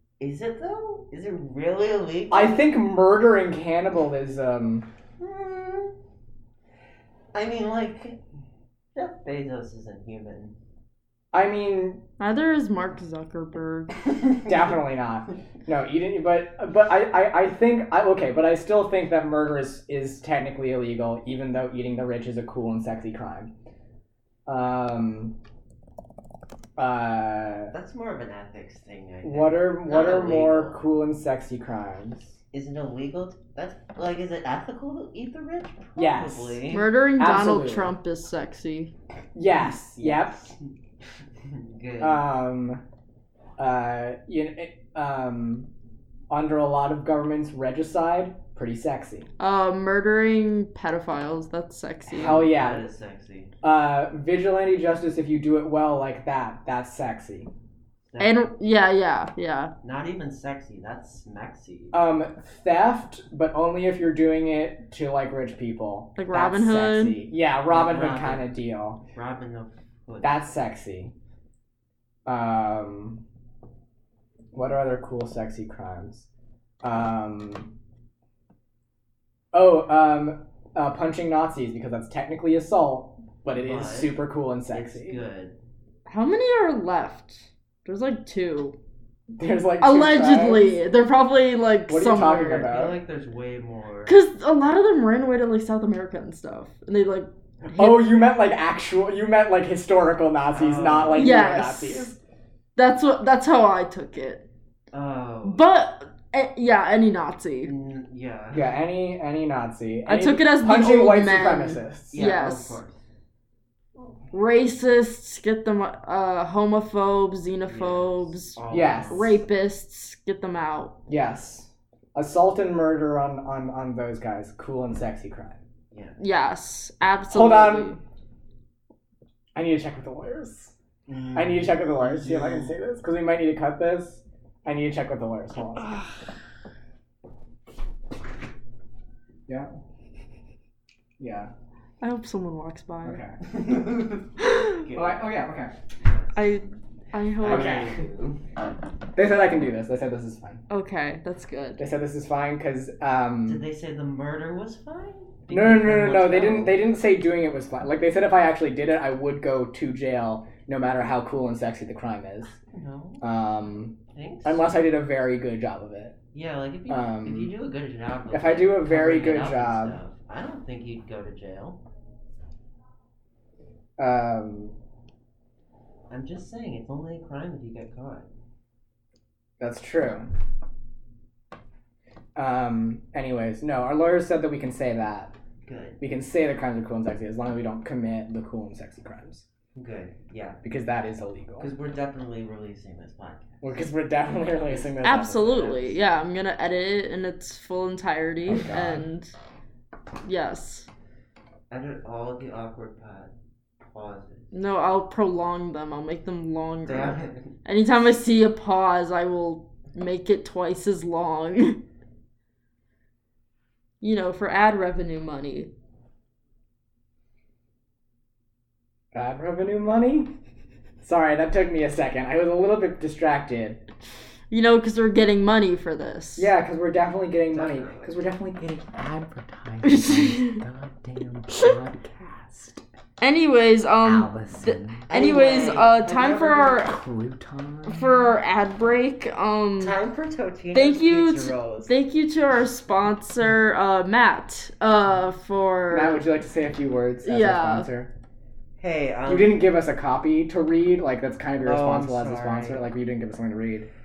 Is it though? Is it really illegal? I think murdering cannibalism. Hmm. I mean, like, Jeff Bezos isn't human. I mean, Neither is Mark Zuckerberg. definitely not. No, you didn't. But but I, I, I think I okay. But I still think that murder is is technically illegal, even though eating the rich is a cool and sexy crime. Um. Uh. That's more of an ethics thing. I think. What are what Not are more illegal. cool and sexy crimes? Is it illegal? To, that's like, is it ethical to eat the rich? Yes. Probably. Murdering Donald Absolutely. Trump is sexy. Yes. Yep. Good. um, uh, you know, it- um, under a lot of governments, regicide, pretty sexy. Uh, murdering pedophiles, that's sexy. Hell That oh, yeah. is sexy. Uh, vigilante justice, if you do it well like that, that's sexy. That- And yeah, yeah, yeah. not even sexy. That's smexy. Um, theft, but only if you're doing it to like rich people. Like That's Robin Hood? sexy. Yeah, Robin Hood Robin. kind of deal. Robin of Hood. That's sexy. Um, what are other cool, sexy crimes? Um, oh, um, uh, punching Nazis because that's technically assault, but it is But super cool and It's sexy. good. How many are left? There's like two. There's like two crimes. Allegedly, they're probably like What are you somewhere. talking I about? feel like there's way more. Because a lot of them ran away to like South America and stuff, and they like. hid- Oh, you meant like actual? You meant like historical Nazis, Oh. not like Yes. Nazis. that's what. That's how I took it. Oh. But eh, yeah, any Nazi. Mm, yeah. Yeah, any any Nazi. I Any- took it as the punching old white men. supremacists. Yeah, Yes. Of course. Racists get them. Uh, homophobes, xenophobes, All Yes. of them. rapists get them out. Yes. Assault and murder on, on, on those guys. Cool and sexy crime. Yes, absolutely. I need to check with the lawyers. Mm. I need to check with the lawyers. See if I can say this. Because we might need to cut this. I need to check with the lawyers. Hold on. Yeah. Yeah. I hope someone walks by. Okay. Good. Oh, I- oh, yeah, okay. I. I hope. Okay. They said I can do this. They said this is fine. okay that's good. They said this is fine because um Did they say the murder was fine? No, no, no, no, Because no. then They didn't. what's They didn't say doing it was fine. Like they said, if I actually did it, I would go to jail, no matter how cool and sexy the crime is. else? No, Um, thanks. unless I did a very good job of it. yeah, like if you um, if you do a good job. of, if I like, do a very covering it good up and job- stuff, I don't think you'd go to jail. Um, I'm just saying, it's only a crime if you get caught. that's true. Um, anyways, no. Our lawyers said that we can say that. Good, We can say the crimes are cool and sexy as long as we don't commit the cool and sexy crimes good, yeah, because that is illegal. because we're definitely releasing this podcast. Because we're definitely releasing this. episode. Absolutely. Yeah, I'm gonna edit it in its full entirety Oh, God. and yes. Edit all the awkward pod pauses. No, I'll prolong them. I'll make them longer. Damn it. Anytime I see a pause, I will make it twice as long. you know, for ad revenue money. Ad revenue money. Sorry, that took me a second. I was a little bit distracted. You know, because we're getting money for this. Yeah, because we're definitely getting money. Definitely. Um, Because we're definitely getting advertised. Anyways, Goddamn podcast. um. Allison. Anyways, Anyway, uh, time another for our Crouton. for our ad break. Um. Time for Totino's Thank you Pizza to- Rolls. Thank you to our sponsor, uh, Matt, uh, for Matt, would you like to say a few words as Yeah. a sponsor? hey, um, You didn't give us a copy to read. Like that's kind of Oh, I'm irresponsible as a sorry. sponsor. Like you didn't give us something to read.